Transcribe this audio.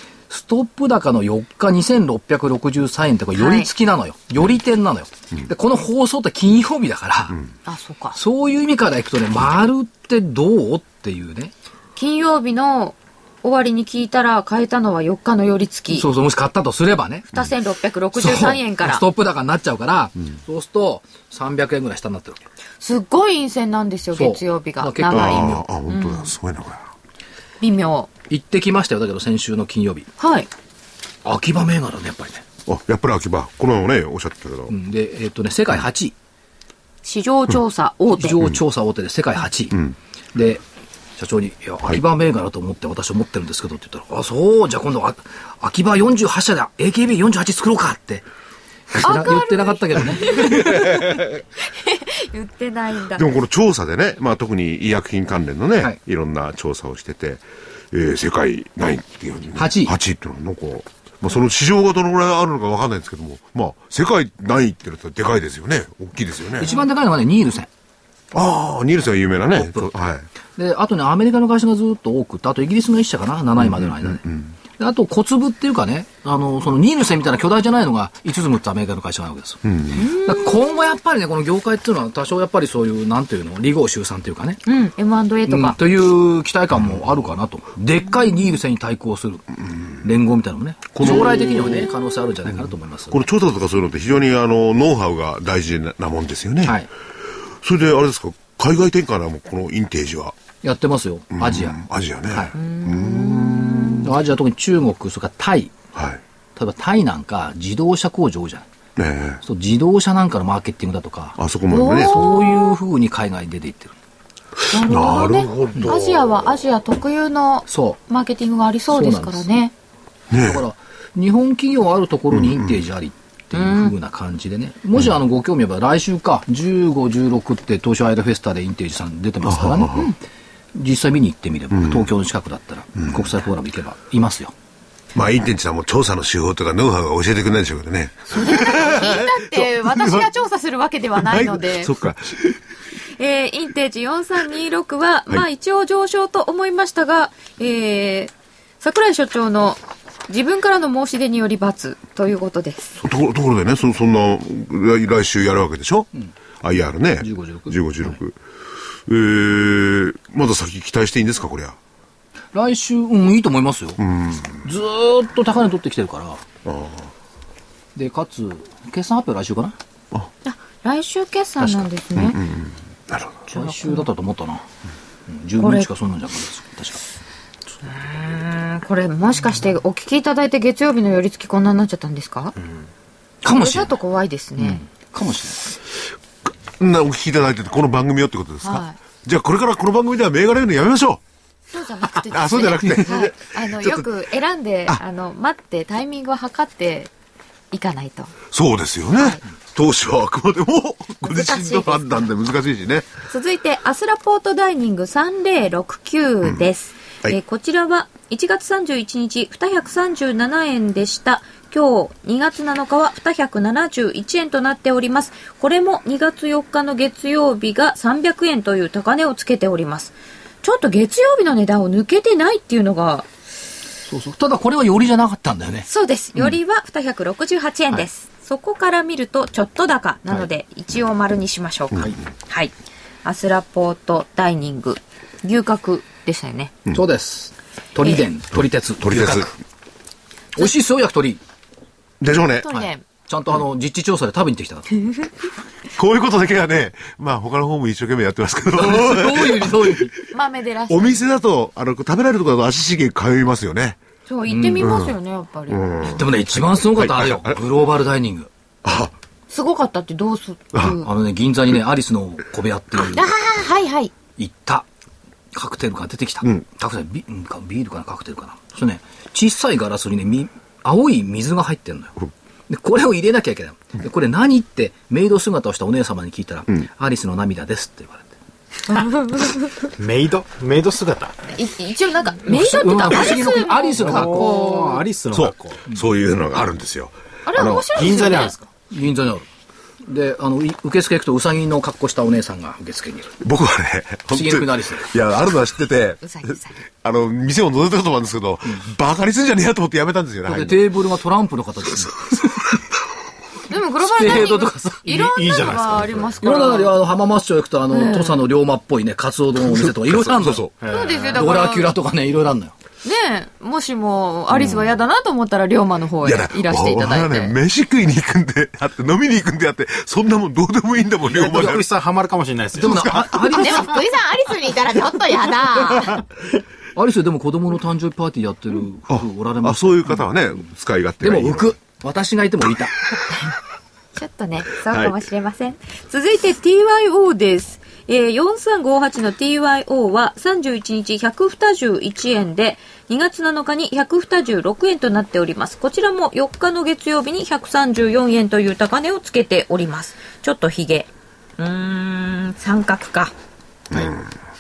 ストップ高の4日2663円ってこれ寄り付きなのよ。寄り点なのよ。で、この放送って金曜日だから、あそうかそういう意味からいくとね、丸ってどうっていうね。金曜日の終わりに聞いたら変えたのは4日の寄り付きそうそう、もし買ったとすればね。 2663円かそうらストップ高になっちゃうから、そうすると300円ぐらい下になってるわけ。すっごい陰線なんですよそう月曜日まがあ結構長いあああ本当だすごいなこれ微妙行ってきましたよ、だけど先週の金曜日。はい秋葉銘柄ね、やっぱりね。あやっぱり秋葉この前もねおっしゃってたけどうんで、えっとね、世界8位。市場調査大手市。場調査大手で世界8位、で社長に「いや秋葉銘柄だと思って私は持ってるんですけど」って言ったら「あそうじゃあ今度はあ秋葉48社で AKB48 作ろうか」って言ってな言ってなかったけどね言ってないんだで。もこの調査でね、まあ、特に医薬品関連のね、はいい、ろんな調査をしてて、えー世界何位っていう、ね、八位8位っていうのはなんか、まあ、その市場がどのぐらいあるのかわかんないんですけども、まあ、世界何位っていうのはでかいですよね。大きいですよね。一番高いのはねニールセンああ、ニールセンが有名なね。そうはい。であとねアメリカの会社がずっと多くてあとイギリスの1社かな7位までの間で,、であと小粒っていうかねあのそのニールセンみたいな巨大じゃないのが5つ6つアメリカの会社があるわけですよ、だから今後やっぱりねこの業界っていうのは多少やっぱりそういうなんていうの離合集散っていうかね、うん、M&A とうんか。という期待感もあるかなと、でっかいニールセンに対抗する連合みたいなのもね、将来的にはね、可能性あるんじゃないかなと思います。この調査とかそういうのって非常にあの、ノウハウが大事なもんですよね。はい、それであれですか、海外展開なもこのインテージは。やってますよ、アジアう。んアジアね。ははいい。アジア、特に中国、それからタイ、例えばタイなんか自動車工場多いじゃないねえそう自動車なんかのマーケティングだとか、あそこまでね。そうそういうふうに海外に出ていってる。なるほどなるほね。どアジアはアジア特有のそマーケティングがありそうですからね。だから、日本企業あるところにインテージありっていうふうな感じでね、もしあのご興味あれば、来週か、15、16って東証アイラフェスタでインテージさん出てますからね、うん実際見に行ってみれば、東京の近くだったら、国際フォーラム行けば、いますよ。まあ、インテージさんも調査の手法とかノウハウが教えてくれないでしょうけどね。だって、私が調査するわけではないの で。そっか。えーインテージ4326は、まあ一応上昇と思いましたが、えー、桜井所長の自分からの申し出により罰ということです。ところところでねそそんな来来週やるわけでしょ、IR ね15 16 1516、えー、まだ先期待していいんですかこりゃ来週、うん、いいと思いますよ。ずーっと高値取ってきてるから。で、かつ、決算発表来週かなあ、来週決算なんですね。なるほ来週だったと思ったな。うん12日かそんなんじゃなかったです、うんこれもしかしてお聞きいただいて月曜日の寄り付きこんなになっちゃったんですか、確か。かもしそれなれだい。と怖いですね。かもしどなお聞きいただいててこの番組をってことですか、はいじゃあこれからこの番組では銘柄言うのやめましょそうじゃなくてですねあそうじゃなくてはい、あのよく選んであの待ってタイミングを測っていかないとうそうですよね、投資はあくまでもご自難しいです身かのら判断で難しいしね続いてアスラポートダイニング3069です、うんはいえーこちらは1月31日237円でした今日2月7日は271円となっておりますこれも2月4日の月曜日が300円という高値をつけておりますちょっと月曜日の値段を抜けてないっていうのがれない。そうそう。ただこれはよりじゃなかったんだよね。そうです。よりは268円です。そこから見るとちょっと高なので、一応丸にしましょうか。はい。アスラポートダイニング、牛角でしたよね。そうです。鳥電、鳥鉄。取り鉄美味しいっすよ、焼き鳥。でしょうね鳥電、ちゃんとあの、実地調査で食べに行ってきた から。こういうことだけはねまあ他の方も一生懸命やってますけどどういう意味、どういう意味。豆でらしお店だとあの食べられるところだと足しげく通いますよねそう、行ってみますよね、やっぱり。でもね、一番すごかったあれよ。グローバルダイニング。すごかったってどうするあのね、銀座にね、アリスの小部屋っていうああ、はいはい。行った。カクテルが出てきた。カクテルビ、うんかビールかな、カクテルかな。そしてね、小さいガラスにね、み青い水が入ってんのよ。で、これを入れなきゃいけない。で、これ何って、メイド姿をしたお姉様に聞いたら、アリスの涙ですって言われて。メイドメイド姿い一応なんか、メイドっていうか、うんアリス不思議のなアリスの格好あーアリスのそう格好そういうのがあるんですよあれ面白いで銀すよ座にあるねんです。か銀座にある。で、あの、い受付行くとウサギの格好したお姉さんが受付にいる。僕はね、不思本議な国の当アリにス。いや、あるのは知っててうさぎうさぎ、あの、店を覗いたこともあるんですけど、バカにすんじゃねえやと思ってやめたんですよね。で、入るテーブルがトランプの形です。でもグローバルダイニンスペードグとかさ、いろんいいじなのゃないですかがありますいかろんなら。あの、浜松町行くと、あの、土佐の龍馬っぽいね、カツオ丼のお店とか、いろいろあるのそうよ。そうですよ、だから。ドラキュラとかね、いろいろあるのよ。ねえ、もしも、アリスは嫌だなと思ったら、龍馬の方いへやだ、いらしていただい俺て。はね、飯食いに行くんで、あって、飲みに行くんであって、そんなもんどうでもいいんだもん、両方で。福井さんハマるかもしれないですでよもね、あアリ でも、福井さん、アリスにいたらちょっと嫌だ。アリスでも子供の誕生日パーティーやってる夫婦おられあ、ます。そういう方はね、使い勝手でがもいいよ浮く。私がいても浮いた。 ちょっとね、そうかもしれません。続いて TYO です。えー、4358の TYO は31日121円で、2月7日に126円となっております。こちらも4日の月曜日に134円という高値をつけております。ちょっとヒゲ。うーん、三角か。